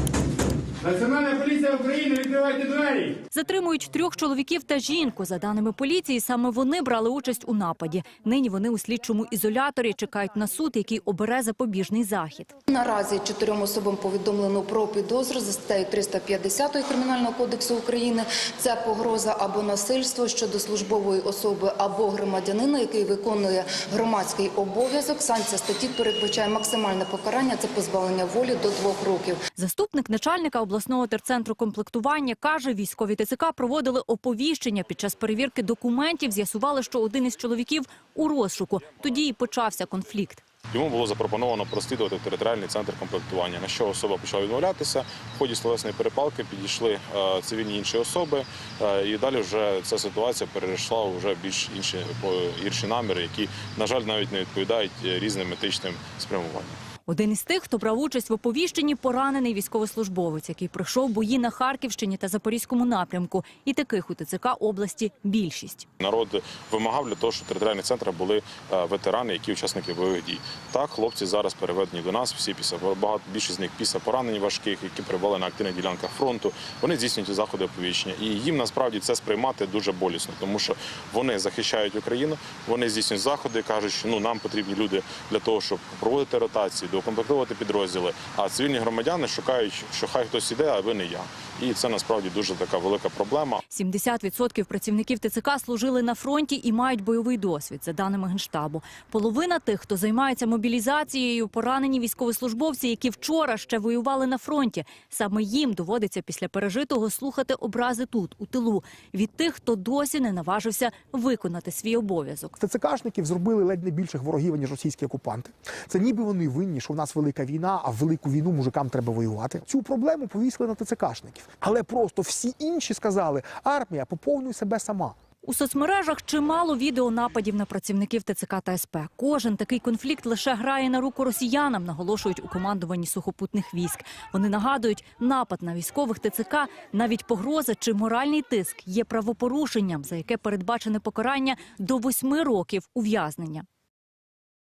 Національна поліція України, відкривайте двері! Затримують трьох чоловіків та жінку. За даними поліції, саме вони брали участь у нападі. Нині вони у слідчому ізоляторі чекають на суд, який обере запобіжний захід. Наразі чотирьом особам повідомлено про підозру за статтею 350 Кримінального кодексу України. Це погроза або насильство щодо службової особи або громадянина, який виконує громадський обов'язок. Санкція статті передбачає максимальне покарання це позбавлення волі до двох років. Заступник начальника обласного терцентру комплектування каже, військові ТЦК проводили оповіщення. Під час перевірки документів з'ясували, що один із чоловіків у розшуку. Тоді і почався конфлікт. Йому було запропоновано прослідувати територіальний центр комплектування, на що особа почала відмовлятися. В ході словесної перепалки підійшли е, цивільні інші особи, е, і далі вже ця ситуація перейшла вже більш інші гірші наміри, які, на жаль, навіть не відповідають різним етичним спрямуванням. Один із тих, хто брав участь в оповіщенні, поранений військовослужбовець, який пройшов бої на Харківщині та Запорізькому напрямку. І таких у ТЦК області більшість. Народ вимагав для того, щоб в територіальних центрах були е, ветерани, які учасники бойових дій. Так, хлопці зараз переведені до нас. Всі після багато більшість з них після поранень важких, які перебували на активних ділянках фронту. Вони здійснюють заходи оповіщення, і їм насправді це сприймати дуже болісно, тому що вони захищають Україну, вони здійснюють заходи, кажуть, що ну нам потрібні люди для того, щоб проводити ротації, доукомплектовувати підрозділи. А цивільні громадяни шукають, що хай хтось іде, а ви не я. І це насправді дуже така велика проблема. 70% працівників ТЦК служили на фронті і мають бойовий досвід, за даними Генштабу. Половина тих, хто займається мобілізацією, поранені військовослужбовці, які вчора ще воювали на фронті. Саме їм доводиться після пережитого слухати образи тут, у тилу, від тих, хто досі не наважився виконати свій обов'язок. ТЦКшників зробили ледь не більших ворогів, ніж російські окупанти. Це ніби вони винні, що в нас велика війна, а в велику війну мужикам треба воювати. Цю проблему повісили на ТЦКшників. Але просто всі інші сказали: армія поповнює себе сама. У соцмережах чимало відео нападів на працівників ТЦК та СП. Кожен такий конфлікт лише грає на руку росіянам, наголошують у командуванні сухопутних військ. Вони нагадують, напад на військових ТЦК, навіть погроза чи моральний тиск є правопорушенням, за яке передбачене покарання до восьми років ув'язнення.